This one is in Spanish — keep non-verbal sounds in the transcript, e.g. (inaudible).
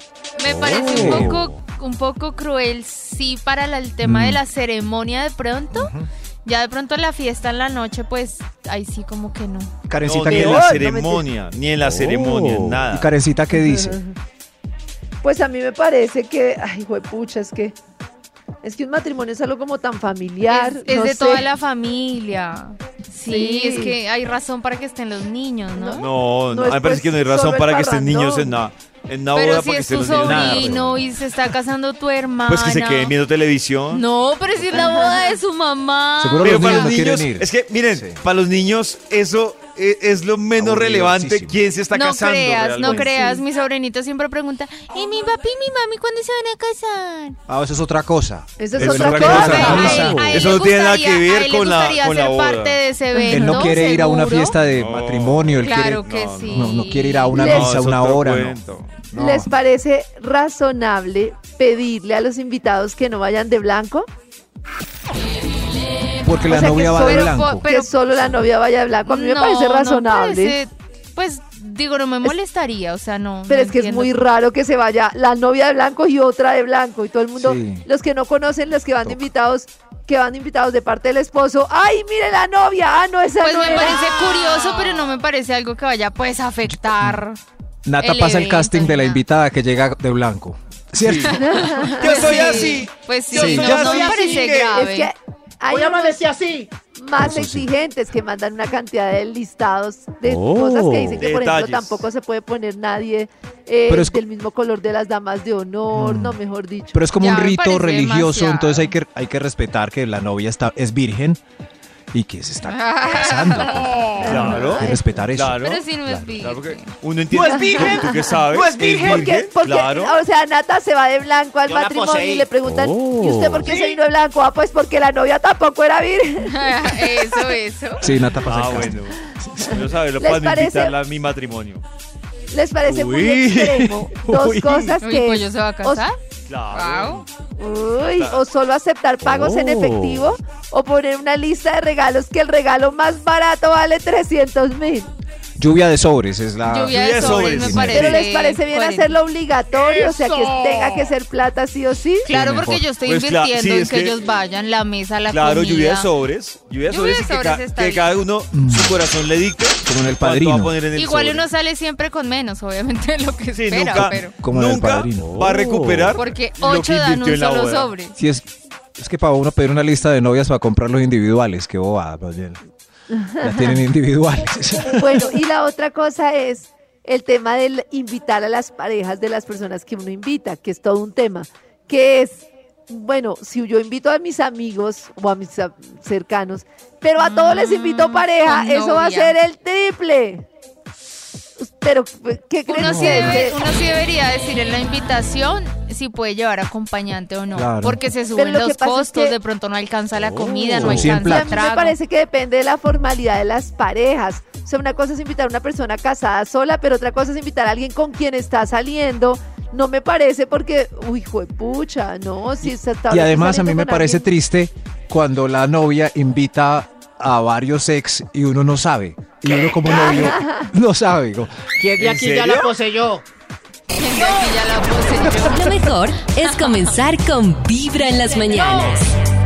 Me parece un Oh. poco, un poco cruel, sí, para la- el tema Mm. de la ceremonia de pronto. Ya de pronto la fiesta en la noche, pues ahí sí como que no. No, Karencita, ni ¿qué en Oh, la no ceremonia, ni en la ceremonia, Oh. ¿Y nada. Karencita qué dice? (laughs) Pues a mí me parece que, ay, pucha, es que es que un matrimonio es algo como tan familiar. Es, es no de sé. toda la familia. Sí, Sí. es que hay razón para que estén los niños, ¿no? No, no, No, a mí me es parece que no hay pues razón solo el para que estén niños en parrandón. una, en una boda Pero si para que es estén tu los niños. Nada, sobrino y se está casando tu hermana. pues que se queden viendo televisión. No, pero si es la boda de su mamá. Seguro Pero los para los niños no niños, quieren ir. es que miren, Sí. para los niños eso e- es, lo menos relevante. Aburridísimo. ¿Quién se está no casando? creas, no realmente. creas. Mi sobrinito siempre pregunta, ¿y mi papi y mi mami cuándo se van a casar? Ah, eso es otra cosa. Eh, Esa es Eso otra es otra cosa. cosa. Pero Ah, a él- a él Eso le no tiene nada gustaría- que ver a él le con la- gustaría con la ser boda. parte de ese evento. Él no quiere ir a una seguro. fiesta de No. matrimonio. Él Claro quiere, que no, sí. no, no quiere ir a una Les- misa, es una otro hora. no. cuento. No. ¿Les parece razonable pedirle a los invitados que no vayan de blanco? Porque O la sea que novia va de solo- blanco. Pero- que solo la novia vaya de blanco. A mí me No, parece no razonable. parece- pues digo, no me molestaría, o sea, no. Pero no es que es entiendo. muy raro que se vaya la novia de blanco y otra de blanco. Y todo el mundo, Sí. los que no conocen, los que van de invitados, que van de invitados de parte del esposo. ¡Ay, mire la novia! ¡Ah, no, esa Pues no me era". parece curioso, pero no me parece algo que vaya pues a afectar. Nata el pasa el evento, casting de la ya. invitada que llega de blanco. (laughs) ¿Cierto? Yo soy Sí, así. Pues sí, Yo soy no, así, no me parece que- grave. Es que hay unos más exigentes que mandan una cantidad de listados de Oh. cosas que dicen que, por ejemplo, Detalles. tampoco se puede poner nadie eh, Pero es co- del mismo color de las damas de honor, Mm. no, mejor dicho. Pero es como Ya un me rito parece religioso, demasiado. entonces hay que, hay que respetar que la novia está, es virgen y que se está casando. pues. (laughs) Claro. Hay que respetar eso. Claro. Pero si no es Claro, Claro, (laughs) porque virgen. uno entiende. No es virgen. ¿Tú qué sabes? No es virgen. ¿Por qué? Porque, Claro. o sea, Nata se va de blanco al Yo la matrimonio y poseí. le preguntan, Oh. ¿y usted por qué se vino de blanco? Ah, pues porque la novia tampoco era virgen. (laughs) eso, eso. Sí, Nata pasa Ah, el casting. (laughs) bueno. Yo saberlo ¿Les para no parece? invitarla a mi matrimonio. ¿Les parece muy Uy. extremo? Dos Uy. cosas Uy, que... pues yo se va a o- casar. Claro. Wow. Uy, o solo aceptar pagos en Oh. efectivo o poner una lista de regalos que el regalo más barato vale 300 mil. Lluvia de sobres es la. Lluvia Lluvia de de sobres, sobres. me parece. Pero les parece bien coherente. hacerlo obligatorio, o sea, que tenga que ser plata sí o sí. Claro, Sí, porque mejor. yo estoy Pues, cla- invirtiendo sí, en es que, que- ellos vayan, la mesa, la Claro, comida. lluvia de sobres. Lluvia de Lluvia sobres, de y que, sobres ca- está que bien. cada uno su corazón le dicte. Mm. Como en El cuánto va a Padrino. poner en el Igual sobre. uno sale siempre con menos, obviamente, (laughs) lo que Sí, espera, nunca, pero... Como en El nunca Padrino. va a Oh. recuperar Porque lo que ocho dan invirtió un en la solo boda. sobre. Sí, es, es que para uno pedir una lista de novias para comprar los individuales, qué bobada. pues, ya- Ya tienen individuales. Bueno, y la otra cosa es el tema del invitar a las parejas de las personas que uno invita, que es todo un tema, que es, bueno, si yo invito a mis amigos o a mis a- cercanos, pero a todos les invito Mm, pareja, con eso va a novia. ser el triple. Pero, ¿qué creen Uno sí, ustedes? debe- uno sí debería decir en la invitación si puede llevar acompañante o no. Claro. Porque se lo suben que los pasa es costos, que- de pronto no alcanza la comida, Oh, no Son cien alcanza A el mí platos. me trago. parece que depende de la formalidad de las parejas. O sea, una cosa es invitar a una persona casada sola, pero otra cosa es invitar a alguien con quien está saliendo. No me parece porque, uy, juepucha, no, si está está Y además a mí me saliendo con parece alguien- triste cuando la novia invita a varios ex y uno no sabe. Y uno como novio no sabe. digo, ¿Quién de ¿En aquí ya serio? la poseyó? Gente, aquí ya la puse yo. Lo mejor es comenzar con Vibra en las mañanas.